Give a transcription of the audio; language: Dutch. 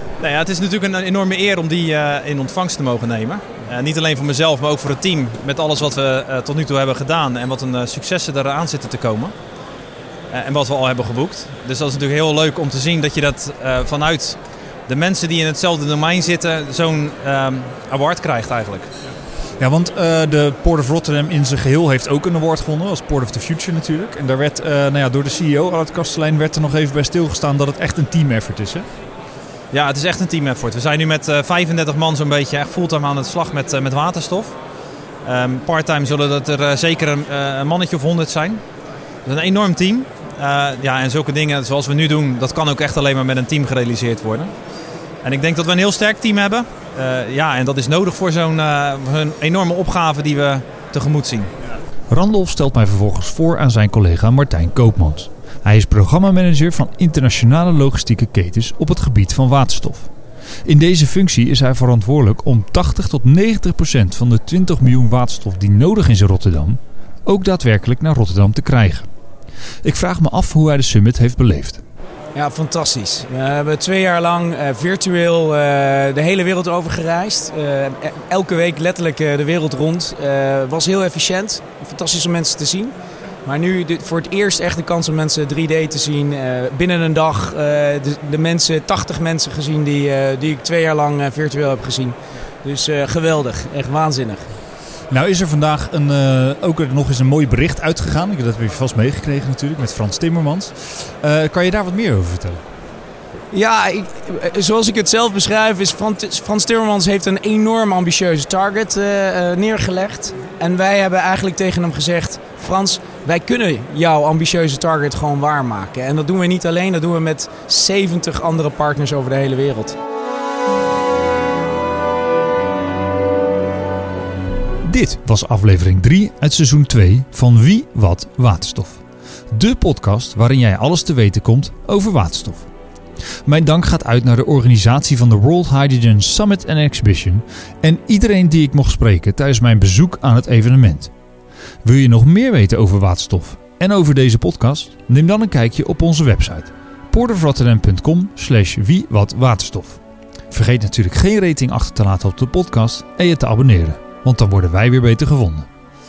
Nou ja, het is natuurlijk een enorme eer om die uh, in ontvangst te mogen nemen. Uh, niet alleen voor mezelf, maar ook voor het team. Met alles wat we uh, tot nu toe hebben gedaan en wat een successen eraan zitten te komen. en wat we al hebben geboekt. Dus dat is natuurlijk heel leuk om te zien dat je dat vanuit de mensen die in hetzelfde domein zitten zo'n award krijgt eigenlijk. Ja, want uh, de Port of Rotterdam in zijn geheel heeft ook een award gewonnen, als Port of the Future natuurlijk. En daar werd uh, nou ja, door de CEO, Albert Kastelein, werd er nog even bij stilgestaan dat het echt een team effort is. Hè? Ja, het is echt een team effort. We zijn nu met uh, 35 man zo'n beetje echt fulltime aan het slag met, met waterstof. Um, Parttime zullen dat er zeker een, mannetje of 100 zijn. Dat is een enorm team. ja, en zulke dingen zoals we nu doen, dat kan ook echt alleen maar met een team gerealiseerd worden. En ik denk dat we een heel sterk team hebben. Uh, ja, en dat is nodig voor zo'n uh, enorme opgave die we tegemoet zien. Randolph stelt mij vervolgens voor aan zijn collega Martijn Koopmans. Hij is programmamanager van internationale logistieke ketens op het gebied van waterstof. In deze functie is hij verantwoordelijk om 80 tot 90 procent van de 20 miljoen waterstof die nodig is in Rotterdam ook daadwerkelijk naar Rotterdam te krijgen. Ik vraag me af hoe hij de summit heeft beleefd. Ja, fantastisch. We hebben twee jaar lang uh, virtueel uh, de hele wereld over gereisd. Uh, elke week letterlijk de wereld rond. was heel efficiënt. Fantastisch om mensen te zien. Maar nu voor het eerst echt de kans om mensen 3D te zien. binnen een dag de, mensen, 80 mensen gezien die, die ik twee jaar lang virtueel heb gezien. Dus geweldig, echt waanzinnig. Nou is er vandaag een, uh, ook nog eens een mooi bericht uitgegaan. Dat heb je vast meegekregen natuurlijk met Frans Timmermans. Uh, kan je daar wat meer over vertellen? Ja, ik, zoals ik het zelf beschrijf, is Frans, Timmermans heeft een enorm ambitieuze target neergelegd. En wij hebben eigenlijk tegen hem gezegd: Frans, wij kunnen jouw ambitieuze target gewoon waarmaken. En dat doen we niet alleen, dat doen we met 70 andere partners over de hele wereld. Dit was aflevering 3 uit seizoen 2 van Wie Wat Waterstof. De podcast waarin jij alles te weten komt over waterstof. Mijn dank gaat uit naar de organisatie van de World Hydrogen Summit and Exhibition en iedereen die ik mocht spreken tijdens mijn bezoek aan het evenement. Wil je nog meer weten over waterstof en over deze podcast? Neem dan een kijkje op onze website portofrotterdam.com slash wie wat waterstof. Vergeet natuurlijk geen rating achter te laten op de podcast en je te abonneren want dan worden wij weer beter gevonden.